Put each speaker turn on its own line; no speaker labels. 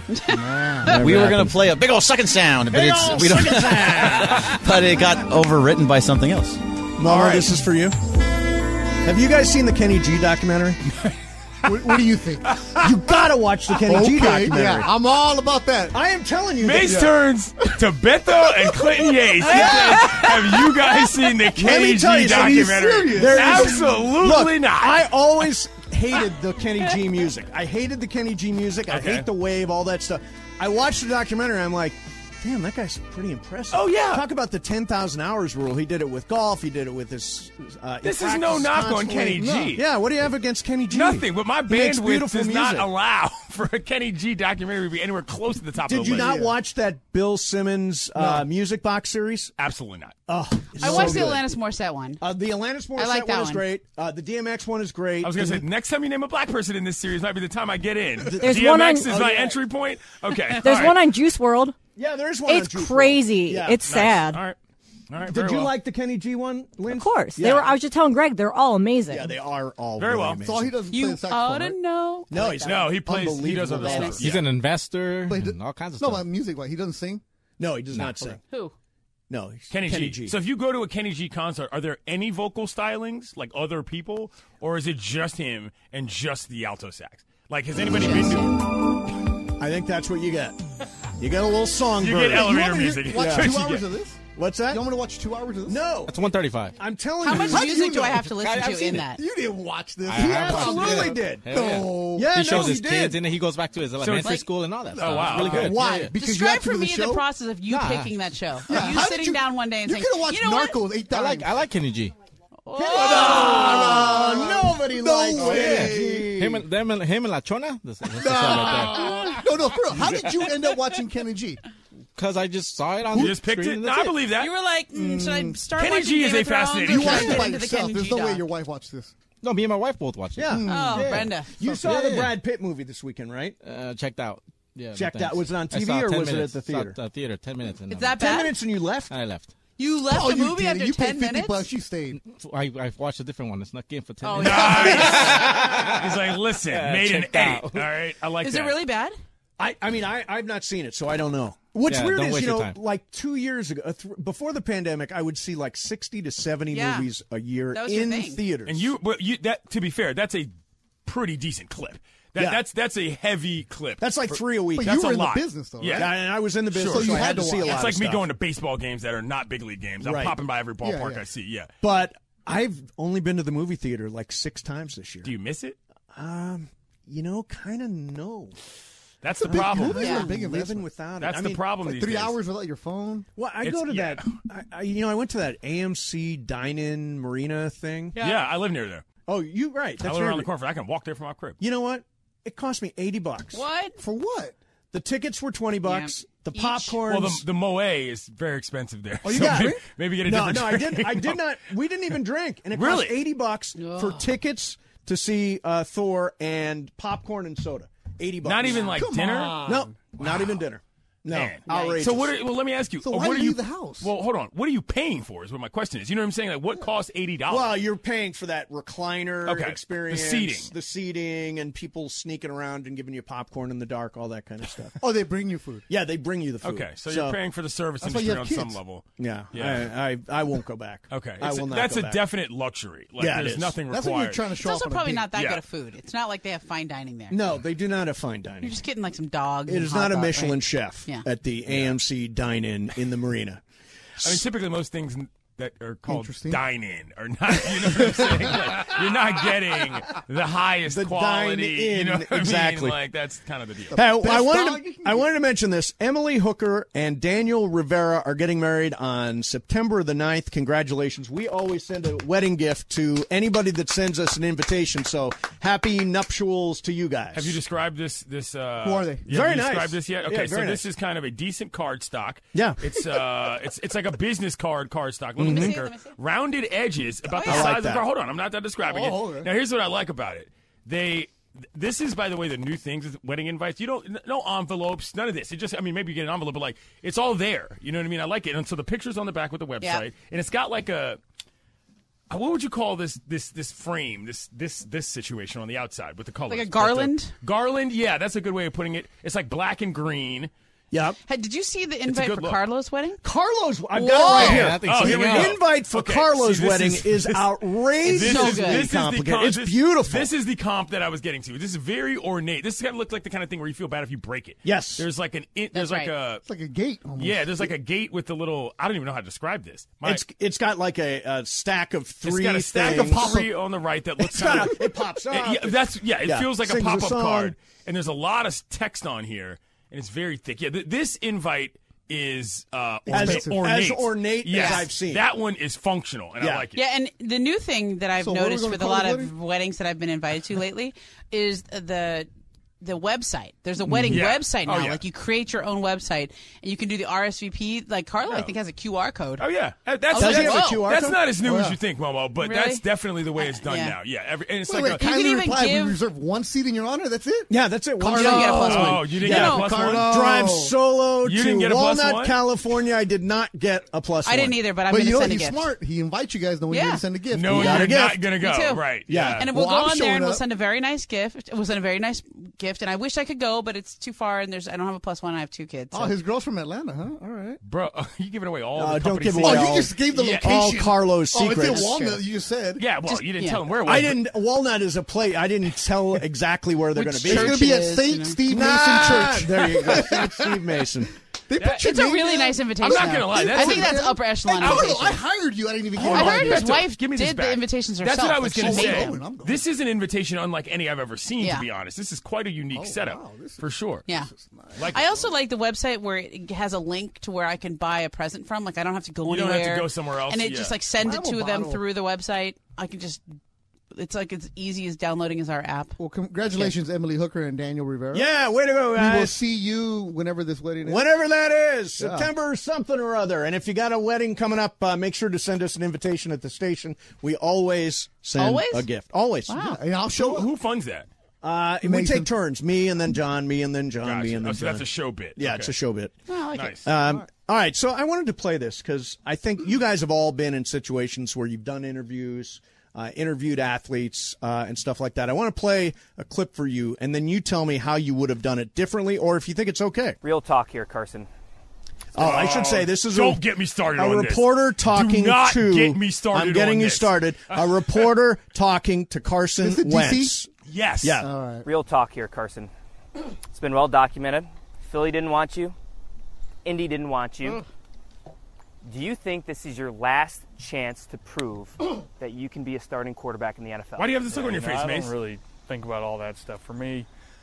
we were going to play a big old sucking sound, but it's we don't. but it got overwritten by something else.
Mama, this is for you. Have you guys seen the Kenny G documentary?
What, what do you think?
you gotta watch the Kenny G documentary.
yeah, I'm all about that.
I am telling you,
Mace
that-
turns to Bethel and Clinton Yates. He says, Have you guys seen the
Let me
KG
tell you, something.
documentary?
There is-
Absolutely
Look,
not.
I always hated the Kenny G music. I hated the Kenny G music. I
Okay.
hate the wave, all that stuff. I watched the documentary. I'm like, damn, that guy's pretty impressive.
Oh, yeah.
talk about the ten thousand hours rule. He did it with golf. He did it with his. Uh, he
This is no
practiced
knock on
constantly.
Kenny G.
Yeah, what do you have against Kenny G?
Nothing, but my
He makes
bandwidth does
beautiful
not
music.
allow for a Kenny G documentary to be anywhere close to the top of
Did
the
you
list.
not watch that Bill Simmons uh, music box series?
Absolutely not.
Oh, it's
I
so
watched the
good.
Alanis Morissette one.
Uh, the Alanis Morissette
I like that
one is
one.
great. Uh, the DMX one is great.
I was going to say, next time you name a black person in this series might be the time I get in.
There's
DMX
one on-
is
Oh,
my
yeah.
entry point. Okay.
There's
all right.
one on Juice World.
Yeah, there is one.
It's
on Juice WRLD.
crazy.
Yeah.
It's sad.
All right. All right.
Did
very
you
well.
like the Kenny G one, Lynn?
Of course, they were. I was just telling Greg they're all amazing.
Yeah, they are all
Very
really
well.
amazing.
So
All he doesn't play the saxophone.
Oh,
right?
no.
no, he's
No, he plays. He
Unbelievable
does other
ballad.
stuff.
He's
Yeah.
an investor
But he
and
d-
all kinds of
No,
stuff.
but music like he doesn't sing.
No, he does not sing.
Who?
No, he's
Kenny, G. So if you go to a Kenny G concert, are there any vocal stylings like other people, or is it just him and just the alto sax? Like, has anybody been to?
I think that's what you get. You get a little song.
You get
You
elevator
want me to
music.
watch
Yeah.
two
Yeah.
hours of this?
What's
You
that?
want me to watch two hours of this?
No,
That's 135.
I'm telling
How
you.
much
How do you
music do,
know?
I have to listen
I- I've
to in
seen it.
that?
You didn't watch this.
I- I
Yeah,
absolutely
yeah.
did.
Hell yeah.
No.
Yeah,
he
no,
shows his
he did.
kids, and then he goes back to his elementary
like-
school and all that.
Oh,
stuff.
wow.
It's really good.
Why?
Yeah, yeah.
Because you
Describe
have to
for
do
me
the
the,
show?
process of you
Nah.
picking that show.
Yeah,
You
how did
sitting
you-
down one day and
you
saying,
could have watched
you know
Narcos
what?
eight
I
times.
like I like Kenny G.
Oh, nobody
No
likes
way.
Kenny G.
Hey.
Him and them and him and La Chona. That's, that's
Uh-huh.
No, no, for real. How did you end up watching Kenny G?
Because I just saw it on.
You
the
just picked
screen
it.
and
No,
that's
I believe that.
You were like, mm, should I start
Kenny
watching
G
Game
is
of
a
Thrones
fascinating
or
You
should I
watched
get
it by
into the
yourself.
Kenny
There's
G
no way
doc?
your wife watched this.
No, me and my wife both watched it.
Yeah.
Oh, Brenda.
You saw the
Yeah.
Brad Pitt movie this weekend, right?
Uh, checked out. Yeah, no
Checked out.
thanks.
Was it on
I
TV
saw
or
10
was it at
minutes.
the
Saw it
theater?
at the theater. Ten minutes. And
Is
I'm
that
Ten
bad?
minutes and you left.
done. I left.
You left the
Oh, you
movie
did it.
after
you
10
paid 50
minutes?
bucks. You stayed.
I, I watched a different one. It's not game for ten.
Oh,
minutes.
He's like, listen, made an
checked
eight.
out.
All right, I like
Is
that.
it really bad?
I, I mean, I, I've not seen it, so I don't know. What's
Yeah,
weird
don't
is,
waste
you
your
know,
time.
like two years ago, uh, th- before the pandemic, I would see like 60 to 70
Yeah.
movies a year
That was your
in
thing.
theaters.
And you, but you that to be fair, that's a pretty decent clip. That,
Yeah.
That's that's a heavy clip.
That's like
For-
three a week.
But
That's
you were
a
in the
lot.
business, though,
Yeah.
right?
Yeah, and I was in the business,
Sure.
so,
So you
I had
had
to
to
see a
watch.
lot
It's
of
like me
stuff.
going to baseball games that are not big league games. I'm
Right.
popping by every ballpark
yeah.
I see. Yeah.
But I've only been to the movie theater like six times this year.
Do you miss it?
um, you know, kind of no.
That's the problem.
movie.
Yeah.
a big
Living
investment.
without it.
That's
I
the
mean,
problem.
Like
these
three
days.
hours without your phone.
Well, I
It's-
go to
yeah.
that. I, I, you know, I went to that AMC dine-in marina thing.
Yeah. I live near there.
Oh, you right. That's
I live
right.
around the corner. I can walk there from my crib.
You know what? It cost me eighty bucks.
What?
For what?
The tickets were twenty bucks. The
Each?
popcorn.
Well, the, the moe is very expensive there.
Oh, you
So
got
maybe,
it?
maybe get a
no,
different.
no, I did.
drink.
I did not. We didn't even drink, and it
Really?
cost eighty bucks for tickets to see uh, Thor and popcorn and soda. Eighty bucks.
Not even like dinner.
No, not even dinner. No,
Man.
outrageous.
So what? Are, well, let me ask you.
So
uh,
why
what are
leave
you
the house?
Well, hold on. What are you paying for? Is what my question is. You know what I'm saying? Like, what costs eighty dollars?
Well, you're paying for that recliner
Okay. The
experience,
seating.
the seating, and people sneaking around and giving you popcorn in the dark, all that kind of stuff.
Oh, they bring you food.
yeah, they bring you the food.
okay, so, you're paying for the service
why you
industry on
have
some
kids.
level.
Yeah,
Yeah.
I, I, I won't go back.
Okay,
I
It's-
will not.
that's
go
a
back.
definite luxery. Like,
Yeah, it
there's
is.
nothing required.
That's when you're trying to
It's
show off.
also
on a
probably
date.
not that
Yeah.
good of food. It's not like they have fine dining there.
No, they do not have fine
You're
dining.
just getting like some dogs.
It
and
is
hot
not a
dog,
Michelin
right?
chef
Yeah.
at the AMC dine-in in the marina.
I mean, typically most things that are called
Interesting.
dine-in are not. You know what I'm saying? Like, you're not getting the highest
The
quality. you
dine-in,
know what I
exactly.
mean? Like that's kind of the deal.
Hey, I
best
wanted
dog
to,
you can
I
get.
wanted to mention this. Emily Hooker and Daniel Rivera are getting married on September the 9th. Congratulations. We always send a wedding gift to anybody that sends us an invitation. So happy nuptials to you guys.
Have you described this? This uh,
Who are they?
Yeah,
Very
have you
nice.
Described this yet?
Yeah,
Okay, so
very
this
nice.
is kind of a decent card stock.
Yeah.
it's uh, it's it's like a business card card stock. Look
me
at the
see it,
thicker,
let me see it.
rounded edges, about
yeah.
the
I
size
like
of
that.
our. Hold on, I'm not done describing
Oh,
it.
okay.
Now here's what I like about it. They. This is, by the way, the new things with wedding invites. You don't no envelopes, none of this. It just, I mean, maybe you get an envelope, but like it's all there. You know what I mean? I like it. And so the pictures on the back with the website,
Yeah.
and it's got like a uh, what would you call this this this frame this this this situation on the outside with the colors
Like a garland?
That's a- garland yeah that's a good way of putting it it's like black and green
Yep.
Hey, did you see the invite
good
for
look.
Carlos' wedding?
Carlos, I've got it right
Whoa!
here.
Yeah, I think
oh
so.
here we
Yeah.
go
Invite for
Okay,
Carlos'
see, this
wedding is,
this-
outrageously
this is, this is the
complicated.
comp-
it's
this-
beautiful.
This is the comp that I was getting to. This is very ornate. This kind of looks like the kind of thing where you feel bad if you break it.
Yes.
There's like an. It, there's like
right.
a.
It's like a gate. Almost.
Yeah. There's like a gate with the little. I don't even know how to describe this. My,
it's it's got like a, a stack of three
it's got a stack
things.
of pottery on the right that
It's
looks kind
got
of.
a- it pops up.
yeah, that's yeah. It
Yeah.
feels like a
Sings a
pop up
song.
card, and there's a lot of text on here, and it's very thick. Yeah, th- this invite is uh,
As- as
ornate. ornate,
ornate as
Yes.
I've seen.
That one is functional, and I
Yeah.
like it.
Yeah, and the new thing that I've
So what are we
noticed
gonna
with a
call
lot
the
of
wedding?
weddings that I've been invited to lately is the the website. There's a
Mm,
wedding
Yeah.
website
Oh,
now.
yeah.
Like you create your own website and you can do the RSVP. Like Carlo, I think has a QR code.
Oh yeah, Uh, that's
Does
that's,
it have a
QR
that's
code?
not as new as you think, Momo. But
Really? Uh,
that's definitely the way it's done
yeah.
now. Yeah, every, and it's
Wait,
like
wait,
a,
can
kindly
even
reply.
give-
We reserve one seat in your honor. That's it.
Yeah, that's it. One
You don't get a plus one.
oh, you didn't
Yeah.
get
No,
a plus
Carlo.
one.
drive solo
Oh. You
to
didn't get a plus
Walnut,
one?
California. I did not get a plus
I didn't
one.
either, but I'm
but
going
you
to
know
send a
he's
gift.
smart. He invites you guys knowing
Yeah.
you're gonna send a gift.
No,
You got
you're
a gift.
not gonna
Me
go.
too.
Right?
Yeah.
And
Well,
we'll
I'm
go on there
showing
and we'll
up.
send a very nice gift. We'll send a very nice gift, and I wish I could go, but it's too far, and there's I don't have a plus one. I have two kids. so-
Oh, his girl's from Atlanta, huh? All right.
bro, you giving away all.
Uh,
the
don't
company
give
secrets.
away
Oh,
all-
you just gave the
Yeah.
location.
all Carlos
oh,
secrets.
It's in Walnut. You said.
Yeah, well, you didn't
yeah.
tell him where it was.
I
but-
didn't. Walnut is a plate. I didn't tell exactly where they're going to be.
It's gonna be at
Churches,
Saint
you know.
Steve
Nah,
Ah!
Mason Church.
There you go. Saint Steve Mason.
They put your
It's a
name
really
down.
nice invitation.
I'm not
though.
gonna lie,
I
that's
think
a-
that's upper echelon.
Hey, Carlo,
invitation.
I hired you. I didn't even get.
I
Hold
heard
on,
his
Beto,
wife
give me this
did the
back.
invitations
That's
herself.
what I was
Like,
gonna
she made
say.
them.
Oh, I'm going.
This is an invitation unlike any I've ever seen,
Yeah.
to be honest. This is quite a unique setup,
wow, this
for sure.
Yeah.
Like
I also like the website where it has a link to where I can buy a present from. Like I don't have to go
You don't
anywhere.
have to go somewhere else,
And it
yeah.
just like sends
Grab
it
a
to them
bottle.
through the website. I can just. It's like as easy as downloading as our app.
Well, congratulations, Emily Hooker and Daniel Rivera.
Yeah, way to go,
We will
guys.
see you whenever this wedding is.
Whatever that is, September something or other. And if you got a wedding coming up, uh, make sure to send us an invitation at the station. We always send
Always?
a gift. Always.
Yeah, and I'll show.
who funds that?
Uh, we
Mason.
take turns. Me and then John. Me and then John. Me
Gotcha.
and
Oh,
then
so
John.
that's a show bit.
yeah,
Okay.
it's a show bit.
I like it.
Nice.
Um, all right, so I wanted to play this because I think you guys have all been in situations where you've done interviews, uh, interviewed athletes, uh, and stuff like that. I want to play a clip for you, and then you tell me how you would have done it differently, or if you think it's okay.
Real talk here, Carson.
Oh, I should say this is
don't
a,
get me started
A
on this.
reporter talking
Do not
to
get me started
I'm getting
on
you
this.
started. A reporter talking to Carson
Is it DC?
Wentz.
Yes.
Yeah.
Real talk here, Carson. It's been well documented. Philly didn't want you. Indy didn't want you. Do you think this is your last chance to prove that you can be a starting quarterback in the NFL?
Why do you have this look on your
You know,
face,
I
Mace?
don't really think about all that stuff. For me,